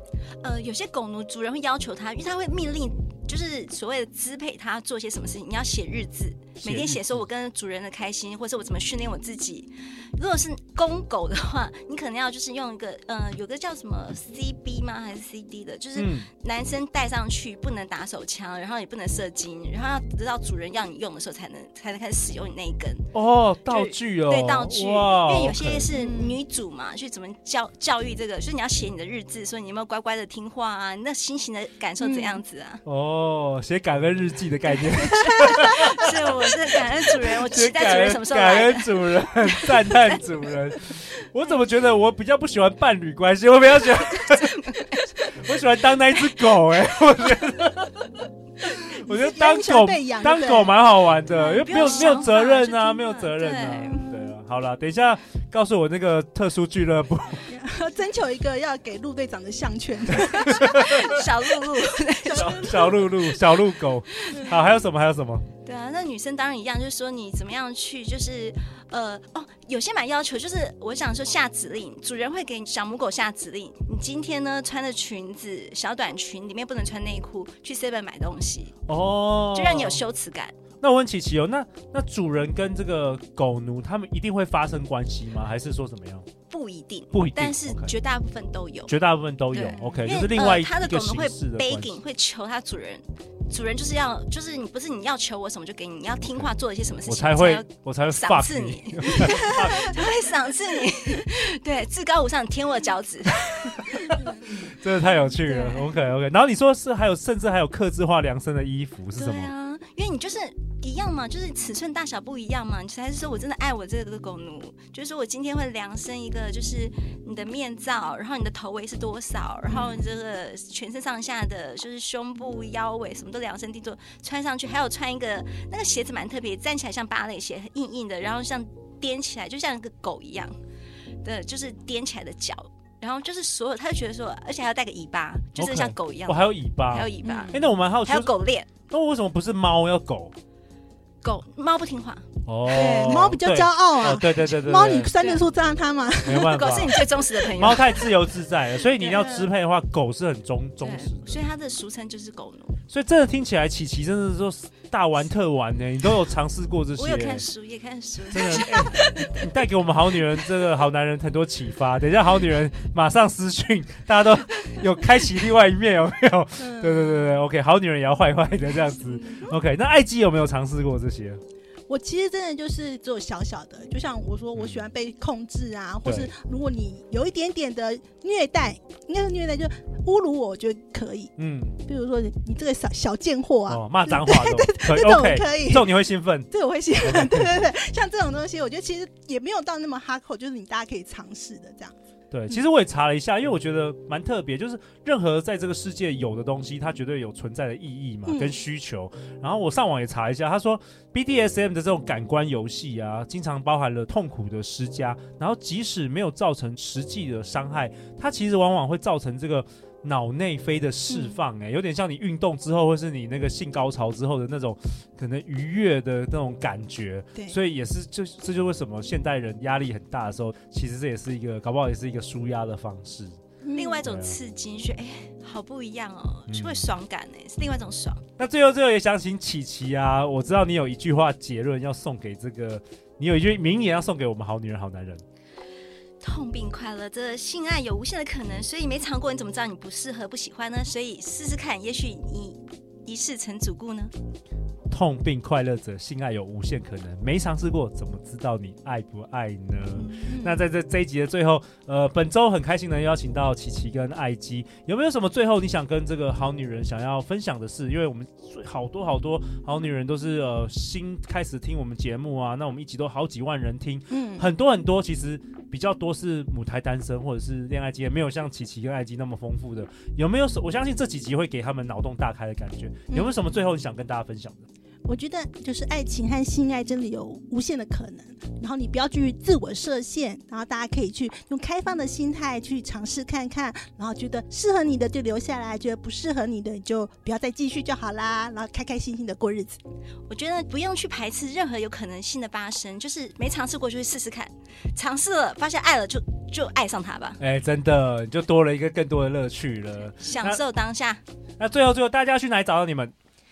呃，有些狗奴主人会要求他，因为他会命令，就是所谓的支配他做些什么事情。你要写日志，每天写说我跟主人的开心，或者我怎么训练我自己。如果是公狗的话，你可能要就是用一个呃，有个叫什么 CB 吗？还是 CD 的，就是嗯，男生戴上去不能打手枪，然后也不能射精，然后要直到主人要你用的时候才能才能开始使用你那一根。哦，道具哦，对道具，哇因为有些 OK 是女主嘛，去怎么教教育这个，就是你要写你的日志，说你有没有乖乖的听话啊，你那心情的感受怎样子啊？哦，写感恩日记的概念，所以我 是感恩主 人，我写期待感主人恩什么时候感来恩的。 主人，赞叹主人。我怎么觉得我比较不喜欢伴侣关系，我比较喜欢， 我喜欢当那一只狗哎、我觉得，我觉得当你是狗安全被养当对不对狗蛮好玩的，因为不没有用没有想法责任就啊，听没有责了任啊，对啊。好了，等一下告诉我那个特殊俱乐部， 征求一个要给陆队长的项圈，哦小露露， 小小鹿鹿小鹿狗。好，还有什么？还有什么？对啊，那女生当然一样，就是说你怎么样去，就是呃哦，有些蛮要求，就是我想说下指令，主人会给小母狗下指令，你今天呢穿着裙子小短裙，里面不能穿内裤，去 seven 买东西，哦，就让你有羞耻感。那我问琪琪哦，那那主人跟这个狗奴他们一定会发生关系吗？还是说怎么样？不一定，不一定但是 OK 绝大部分都有。绝大部分都有对，OK，因就为是另外一呃、他一的个狗呢形会式的关 begging，系。会求他主人，主人就是要，就是你不是你要求我什么就给你，你要听话做一些什么事情，我才要会，我才会赏 fuck 赐你。 你，才 会赏赐你。对，至高无上，舔我脚趾。真的太有趣了 对，OK OK。然后你说是还有，甚至还有克制化量身的衣服是对什么？啊，因为你就是一样嘛，就是尺寸大小不一样嘛，你才是说我真的爱我这个狗奴，就是说我今天会量身一个，就是你的面罩，然后你的头围是多少，然后你这个全身上下的就是胸部、腰围什么都量身定做，穿上去，还有穿一个那个鞋子蛮特别，站起来像芭蕾鞋，硬硬的，然后像踮起来，就像一个狗一样的，就是踮起来的脚。然后就是所有，他就觉得说，而且还要带个尾巴，就是像 OK 狗一样我还有尾巴。还有哎，尾巴，嗯那我蛮好奇还，有狗链。那为什么不是猫要狗？狗猫不 听话，哦对，猫比较骄傲傲哦，啊，对对对对，对猫你拴得住这样它吗？ 没有办 狗法是，你最忠实的朋友猫。太自由自在了，所以你一定要支配的话，狗是很忠忠对实的。所以它的俗称就是狗奴。所以真的听起来，琪琪真的说大玩特玩欸呢、你都有尝试过这些、我有看书，也看书。真的，欸你带给我们好女人这个好男人很多启发。等一下，好女人马上私讯，大家都有开启另外一面，有没有？对对对对对，OK，好女人也要坏坏的这样子。OK，那艾姬有没有尝试过这些？我其实真的就是只有小小的，就像我说，我喜欢被控制啊，嗯或是如果你有一点点的虐待，应该是虐待，就侮辱我，我觉得可以。嗯，比如说你你这个小小贱货啊，哦，骂脏话这种可以 这种 OK，可以这种你会兴奋。这个我会喜欢。 对对对，像这种东西，我觉得其实也没有到那么哈口，就是你大家可以尝试的这样。对，其实我也查了一下，因为我觉得蛮特别，就是任何在这个世界有的东西，它绝对有存在的意义嘛，嗯跟需求。然后我上网也查一下，他说 BDSM 的这种感官游戏啊，经常包含了痛苦的啊施加，然后即使没有造成实际的伤害，它其实往往会造成这个。脑内啡的释放、哎、有点像你运动之后，或是你那个性高潮之后的那种可能愉悦的那种感觉。对所以也是就这就是为什么现代人压力很大的时候，其实这也是一个搞不好也是一个舒压的方式。嗯另外一对种啊刺激，觉得哎，好不一样哦，嗯是会爽感哎，是另外一种爽。那最后最后也想请琪琪啊，我知道你有一句话结论要送给这个，你有一句名言要送给我们好女人好男人。痛并快乐着，性爱有无限的可能，所以没尝过你怎么知道你不适合、不喜欢呢？所以试试看，也许你一试成主顾呢。痛并快乐着，性爱有无限可能。没尝试过，怎么知道你爱不爱呢？嗯那在这这一集的最后，呃，本周很开心能邀请到琪琪跟艾姬，有没有什么最后你想跟这个好女人想要分享的事？因为我们最好多好多好女人都是呃新开始听我们节目啊，那我们一集都好几万人听，嗯，很多很多，其实比较多是母胎单身或者是恋爱经验，没有像琪琪跟艾姬那么丰富的。有没有什？我相信这几集会给他们脑洞大开的感觉。有没有什么最后你想跟大家分享的？我觉得就是爱情和性爱真的有无限的可能，然后你不要去自我设限，然后大家可以去用开放的心态去尝试看看，然后觉得适合你的就留下来，觉得不适合你的你就不要再继续就好啦，然后开开心心的过日子。我觉得不用去排斥任何有可能性的发生，就是没尝试过就去试试看，尝试了发现爱了就就爱上它吧，哎、真的，你就多了一个更多的乐趣了。享受当下。那最后最后，大家去哪里找到你们？